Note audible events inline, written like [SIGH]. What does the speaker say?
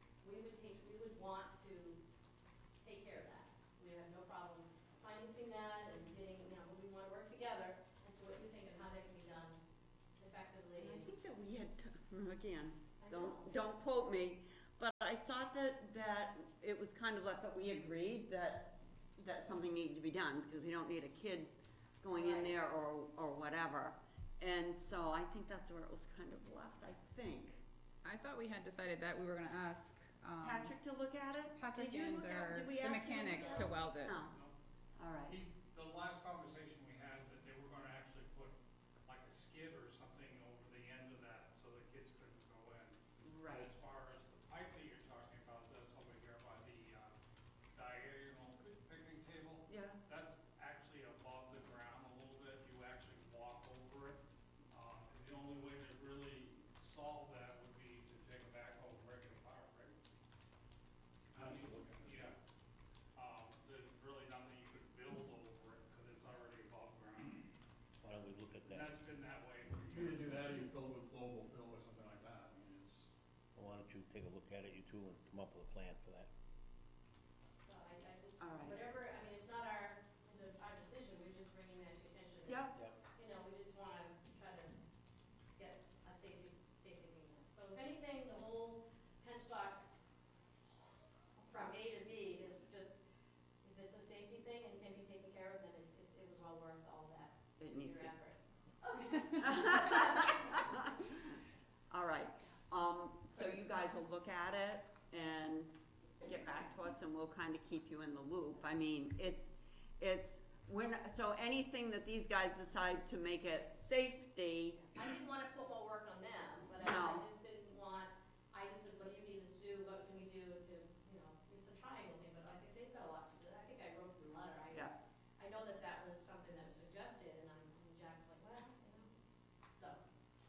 want to take care of that. We have no problem financing that and getting, you know, we want to work together as to what you think and how that can be done effectively. And I think that we had, t- mm, again, I know. don't, don't quote me, but I thought that, that it was kind of left that we agreed that, that something needed to be done, because we don't need a kid going in Right. there or, or whatever. And so I think that's where it was kind of left, I think. I thought we had decided that we were gonna ask, um, Patrick to look at it? Patrick Did you and look at- Oh. or did we the ask you look mechanic at to it? weld it. No, No. all right. He's, the last conversation we had, that they were gonna actually put like a skid or something over the end of that, so the kids couldn't go in. Right. As far as the pipe that you're talking about, that's over here by the, uh, diagonal picnic table. Yeah. That's actually above the ground a little bit, you actually walk over it. Um, and the only way to really solve that would be to take a backhoe and break it apart, right? I mean, yeah, um, there's really nothing you could build over it, cause it's already above ground. Why don't we look at And that? that's been that way for You either years. do that or you fill it with global fill or something like that, I mean, it's. Why don't you take a look at it, you two, and come up with a plan for that? So I, I just, All right. whatever, I mean, it's not our, the- our decision, we're just bringing that to your attention. that, Yep. Yep. You know, we just want to try to get a safety, safety meeting. So if anything, the whole penstock from A to B is just, if it's a safety thing and can be taken care of, then it's, it's, it was well worth all that, It needs your to. effort. [LAUGHS] All right, um, so you guys will look at it and get back to us and we'll kind of keep you in the loop. I mean, it's, it's, we're not, so anything that these guys decide to make it safety, I didn't want to put more work on them, but I, I No. just didn't want, I just said, what do you need us to do, what can we do to, you know, it's a triangle thing, but I think they've got a lot to do. I think I wrote the letter, I, Yeah. I know that that was something that was suggested, and I'm, and Jack's like, well, you know, so,